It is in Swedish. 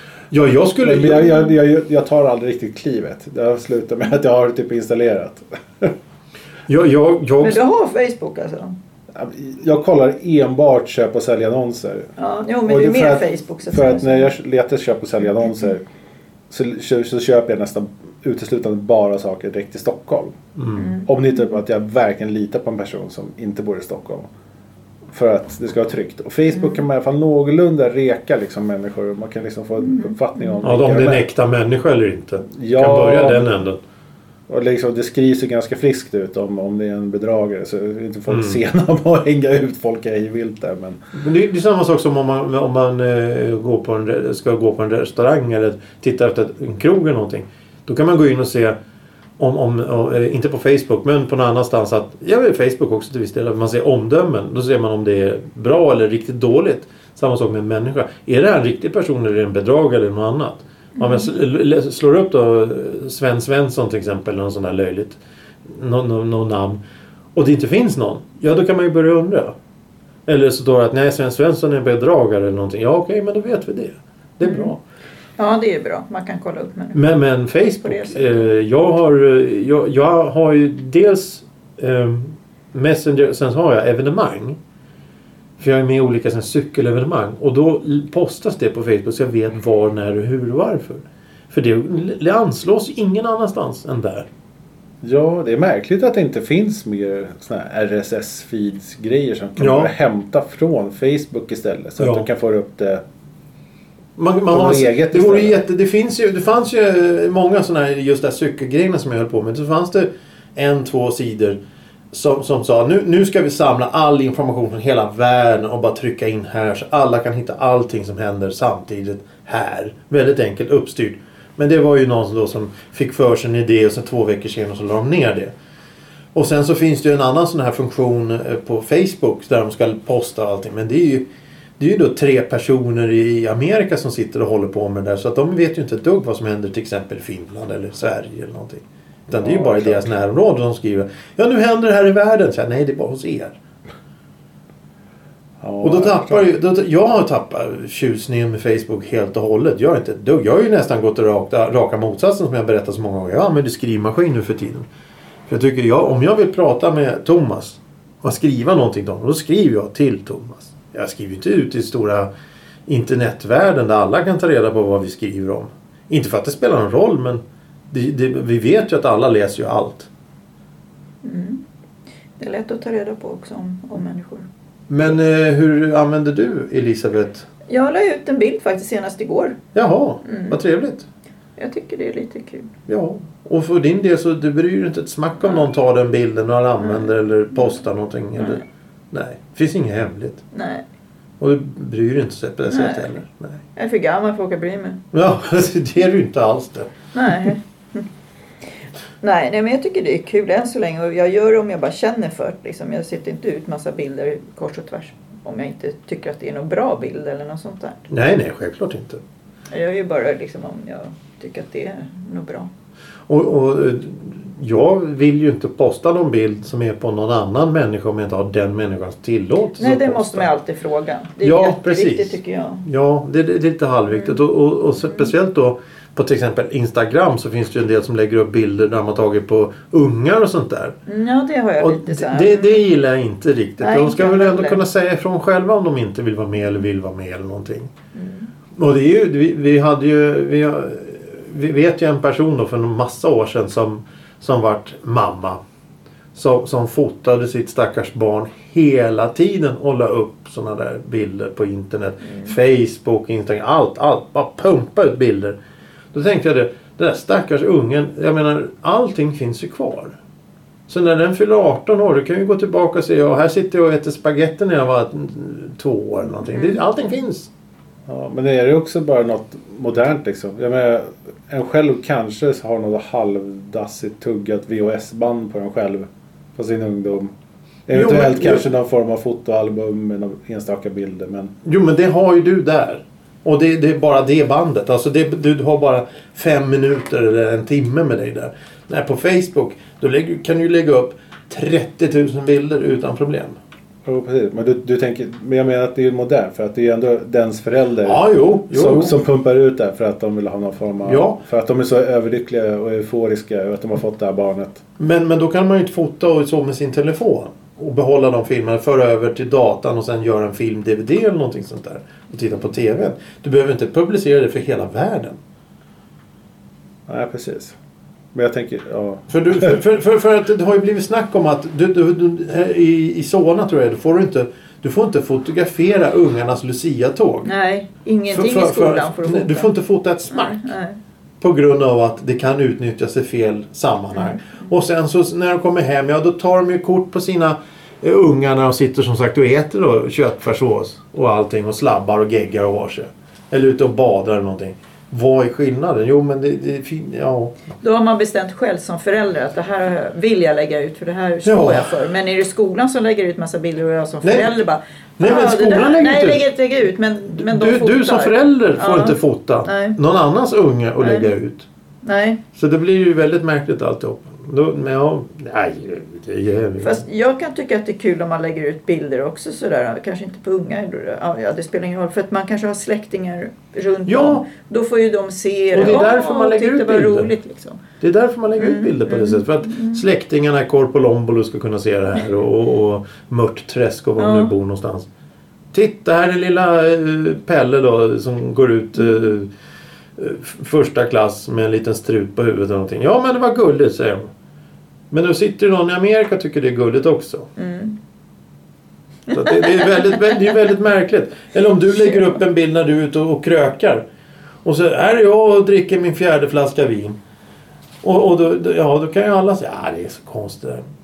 Ja, jag skulle... Men jag, jag, jag, jag tar aldrig riktigt klivet. Det har slutat med att jag har typ installerat. Jag, jag, jag, Men du har Facebook alltså? Jag kollar enbart köp och säljannonser. Ja, jo, men Och det är det för mer att- Facebook. Så att För att säga. när jag letar köp och säljannonser så, så, så köper jag nästan uteslutande bara saker direkt till Stockholm. Mm. Om det inte är på att jag verkligen litar på en person som inte bor i Stockholm. För att det ska vara tryggt. Och Facebook kan man i alla fall någorlunda reka liksom människor. Man kan liksom få en uppfattning om ja, om det är de en är. äkta människa eller inte. Ja. Kan börja den änden. Och liksom, det skrivs ju ganska friskt ut om, om det är en bedragare. Så inte folk sena på att hänga ut folk i vilt där. Men Men det, är- det är samma sak som om man, om man eh, går på en, re- ska gå på en restaurang eller tittar efter en krog eller någonting. Då kan man gå in och se, om, om, om, eh, inte på Facebook men på någon annanstans, att, ja men Facebook också till viss del, att man ser omdömen. Då ser man om det är bra eller riktigt dåligt. Samma sak med en människa. Är det här en riktig person eller är det en bedragare eller något annat? Om jag sl- l- slår upp då eh, Sven Svensson till exempel, eller något sånt där löjligt, någon nå, nå namn. Och det inte finns någon, ja då kan man ju börja undra. Eller så står det att nej, Sven Svensson är en bedragare eller någonting. Ja, okej, men då vet vi det. Det är bra. Ja, det är bra. Man kan kolla upp människor. Men, men På det Facebook. Eh, sättet. jag, har, eh, jag, jag har ju dels eh, Messenger, sen så har jag evenemang. För jag är med i olika sån här cykelevenemang. Och då l- postas det på Facebook så jag vet var, när, och hur och varför. För det l- anslås ingen annanstans än där. Ja, det är märkligt att det inte finns mer såna här RSS-feeds grejer som kan Ja. bara hämta från Facebook istället. Så Ja. att du kan få upp det. Man, man Och har, eget det, vore ju istället. jätte, det, finns ju, det fanns ju många sådana här, just där cykelgrejerna som jag höll på med. Så fanns det en, två sidor som, som sa nu, nu ska vi samla all information från hela världen och bara trycka in här så alla kan hitta allting som händer samtidigt här. Väldigt enkelt uppstyrt. Men det var ju någon som, då som fick för sig en idé och sen två veckor senare så la de ner det. Och sen så finns det ju en annan sån här funktion eh, på Facebook där de ska posta och allting. Men det är ju Det är ju då tre personer i Amerika som sitter och håller på med det där. Så att de vet ju inte ett dugg vad som händer till exempel i Finland eller Sverige eller någonting. Utan det är ju Ja, bara i klart. deras närområde de skriver. Ja nu händer det här i världen. Så här, Nej det är bara hos er. Ja, Och då det är tappar klart. ju, då, jag har tappat tjusningen med Facebook helt och hållet. Jag är inte ett dugg. Jag har ju nästan gått raka, raka motsatsen som jag berättat så många gånger. Jag använder skrivmaskin nu för tiden. För jag tycker jag, om jag vill prata med Thomas och skriva någonting till honom, då skriver jag till Thomas. Jag skriver inte ut i stora internetvärlden där alla kan ta reda på vad vi skriver om. Inte för att det spelar någon roll men det, det, vi vet ju att alla läser ju allt. Mm. Det är lätt att ta reda på också om, om människor. Men eh, hur använder du Elisabeth? Jag la ut en bild faktiskt senast igår. Jaha, Mm. vad trevligt. Jag tycker det är lite kul. Ja, och för din del så du bryr dig inte ett smack om någon tar den bilden och använder eller postar någonting. Eller, Nej. nej, det finns inget hemligt. Nej, Och du bryr dig inte så på det sättet Nej. heller. Nej. jag är för gammal för att åka bry mig. Ja, alltså, det är du inte alls det. Nej. Nej, nej, men jag tycker det är kul än så länge. Och jag gör det om jag bara känner för det. Liksom. Jag sitter inte ut massa bilder kors och tvärs. Om jag inte tycker att det är någon bra bild eller något sånt där. Nej, nej, självklart inte. Jag gör ju bara liksom om jag tycker att det är något bra. Och, och eh, jag vill ju inte posta någon bild som är på någon annan människa om jag inte har den människans tillåtelse Nej, att det posta. måste man alltid fråga. Det är Ja, jätteviktigt precis. tycker jag. Ja, det, det är lite halvviktigt. Mm. Och, och, och speciellt då på till exempel Instagram så finns det ju en del som lägger upp bilder där man tagit på ungar och sånt där. Mm, Ja, det har jag Och lite så det, här. det, det gillar jag inte riktigt. Nej, de inte ska jag väl ändå heller. kunna säga ifrån själva om de inte vill vara med eller vill vara med eller någonting. Mm. Och det är ju, vi, vi hade ju, vi, har- vi vet ju en person då för en massa år sedan som, som vart mamma. Som, som fotade sitt stackars barn hela tiden och la upp sådana där bilder på internet. Mm. Facebook, Instagram, allt, allt. Bara pumpa ut bilder. Då tänkte jag det, den där stackars ungen, jag menar allting finns ju kvar. Så när den fyller 18 år, då kan vi gå tillbaka och se, ja här sitter jag och äter spagetti när jag var mm, två år eller någonting. Det, allting finns. Ja, men är det också bara något modernt liksom? Jag menar, en själv kanske har något halvdassigt tuggat VHS-band på en själv. På sin ungdom. Eventuellt men- kanske någon form av fotoalbum med några enstaka bilder. Men Jo men det har ju du där. Och det, det är bara det bandet. Alltså det, du har bara fem minuter eller en timme med dig där. Nej, på Facebook då lägger, kan du ju lägga upp 30 000 bilder utan problem. Jo, precis. Men, du, du tänker, men jag menar att det är ju modernt för att det är ju ändå dens förälder Ja, jo. jo. Som, som pumpar ut det här för att de vill ha någon form av... Ja. För att de är så överlyckliga och euforiska över att de har fått det här barnet. Men, men då kan man ju inte fota och så med sin telefon. Och behålla de filmerna, föra över till datan och sen göra en film-DVD eller någonting sånt där. Och titta på TVn. Du behöver inte publicera det för hela världen. Nej, precis. Men jag tänker, ja. För, du, för, för, för, för att det har ju blivit snack om att du, du, du, här i, i Solna tror jag, då får du inte, du får inte fotografera ungarnas Lucia-tåg. Nej, ingenting i skolan får du nej, fota. Du får inte fota ett smack. Nej, nej. På grund av att det kan utnyttjas i fel sammanhang. Mm. Och sen så när de kommer hem, ja då tar de ju kort på sina eh, ungar när de sitter som sagt och äter då köttfärssås och allting och slabbar och geggar och har sig. Eller ute och badar eller någonting. Vad är skillnaden? Jo men det, det är fin- ja. Då har man bestämt själv som förälder att det här vill jag lägga ut för det här står Ja. jag för. Men är det skolan som lägger ut massa bilder och jag som Nej. förälder bara... Nej, men "Ah, det skolan där- lägger inte Nej, ut." lägger inte lägger ut. Men, men de du, fotar. du som förälder får Ja. inte fota Nej. någon annans unge och Nej. lägga ut. Nej, Så det blir ju väldigt märkligt alltihop. Då, men ja, nej, det är fast jag kan tycka att det är kul om man lägger ut bilder också sådär. Kanske inte på unga. då det- Ja, ja, det spelar ingen roll. För att man kanske har släktingar runt Ja. om. Då får ju de se Och det är "Åh, därför man lägger titta ut vad bilder." roligt liksom. Det är därför man lägger ut bilder på det sättet. För att släktingarna i Korpolombolo ska kunna se det här och, och, och Mörtträsk och var de Ja. nu bor någonstans. Titta här är lilla eh, Pelle då som går ut eh, eh, f- första klass med en liten strut på huvudet eller någonting. Ja men det var gulligt säger de. Men nu sitter det någon i Amerika och tycker det är gulligt också. Mm. Så att det, det, är väldigt, väldigt, det är väldigt märkligt. Eller om du lägger upp en bild när du är ute och, och krökar. Och så här är jag och dricker min fjärde flaska vin. Och, och då, då- ja, då kan ju alla säga att det är så konstigt.